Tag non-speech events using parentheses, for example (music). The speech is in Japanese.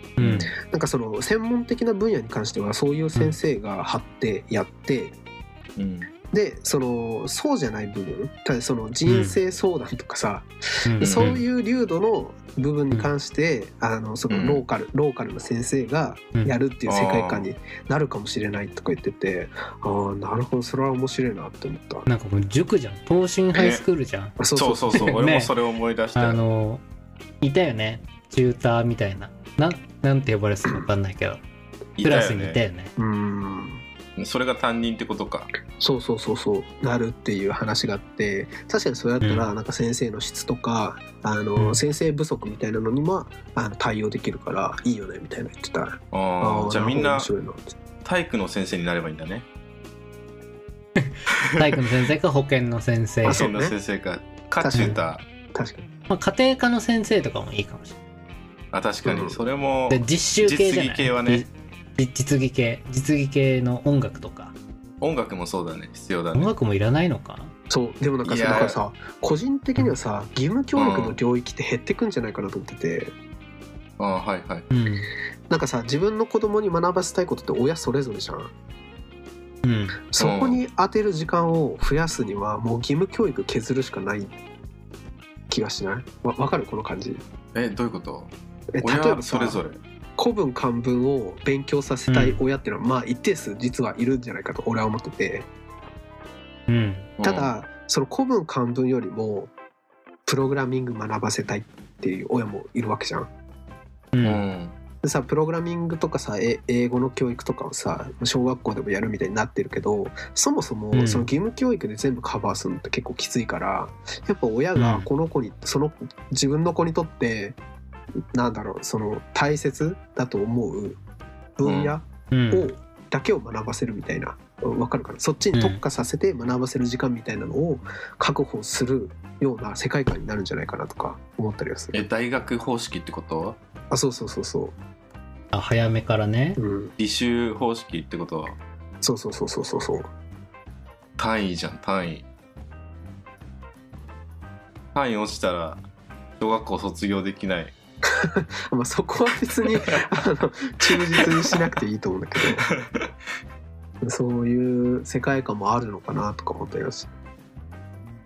うんなんかその専門的な分野に関してはそういう先生が張ってやってあ、うん、でそのそうじゃない部分ただその人生相談とかさ、でそういう流度の部分に関して、あのそのローカル、ローカルの先生がやるっていう世界観になるかもしれないとか言ってて、ああなるほどそれは面白いなって思った。なんかもう塾じゃん東進ハイスクールじゃん、あそそうそうそう、ね俺もそれを思い出したあのいたよねチューターみたいななんなんて呼ばれてたのか分かんないけどいクたラよねスにいたよねうーんそれが担任ってことかそうそうそうそうなるっていう話があって確かにそれだったら、うんなんか先生の質とかあうのん先生不足みたいなのにもあの対応できるからいいよねみたいな言ってたあーあじゃあみんなるほど面白いなって体育の先生になればいいんだね体育の先生か保健の先 (laughs) 生、まあ保そう健ねの先生かか確チかュにータ確かにあ、家庭科の先生とかもいいかもしれーあ確かうにんそれもないで実習系じゃない実技系はねじ実技系実技系の音楽とか音楽もそうだね必要だ音ね楽もいらないのかそうでもなんかいさやだからさ個人的にはさ義務教育の領域って減ってくんじゃないかなと思ってて、ああはいはいうんなんかさ自分の子供に学ばせたいことって親それぞれじゃんうんそこに当てる時間を増やすにはもう義務教育削るしかない気がしないわわかるこの感じえどういうことえ例えば親さそれぞれ古文漢文を勉強させたい親っていうのは、まあ一定数実はいるんじゃないかと俺は思っててうんただその古文漢文よりもプログラミング学ばせたいっていう親もいるわけじゃんううんん、うんでさプログラミングとかさえ英語の教育とかをさ小学校でもやるみたいになってるけどそもそもうんその義務教育で全部カバーするのって結構きついからやっぱ親うがんこの子にその自分の子にとってなんだろうその大切だと思う分野うんをだけを学ばせるみたいなわかるかなそっちに特化させて学ばせる時間みたいなのを確保するような世界観になるんじゃないかなとか思ったりはすえる。大学方式ってことあそうそうそうそあ早めからねう、うん、履修方式ってことそうそうそうそうそうそう。単位じゃん単位単位落ちたら小学校卒業できないまあ、そこは別にあの忠実にしなくていいと思うんだけどそういう世界観もあるのかなとか思ったよし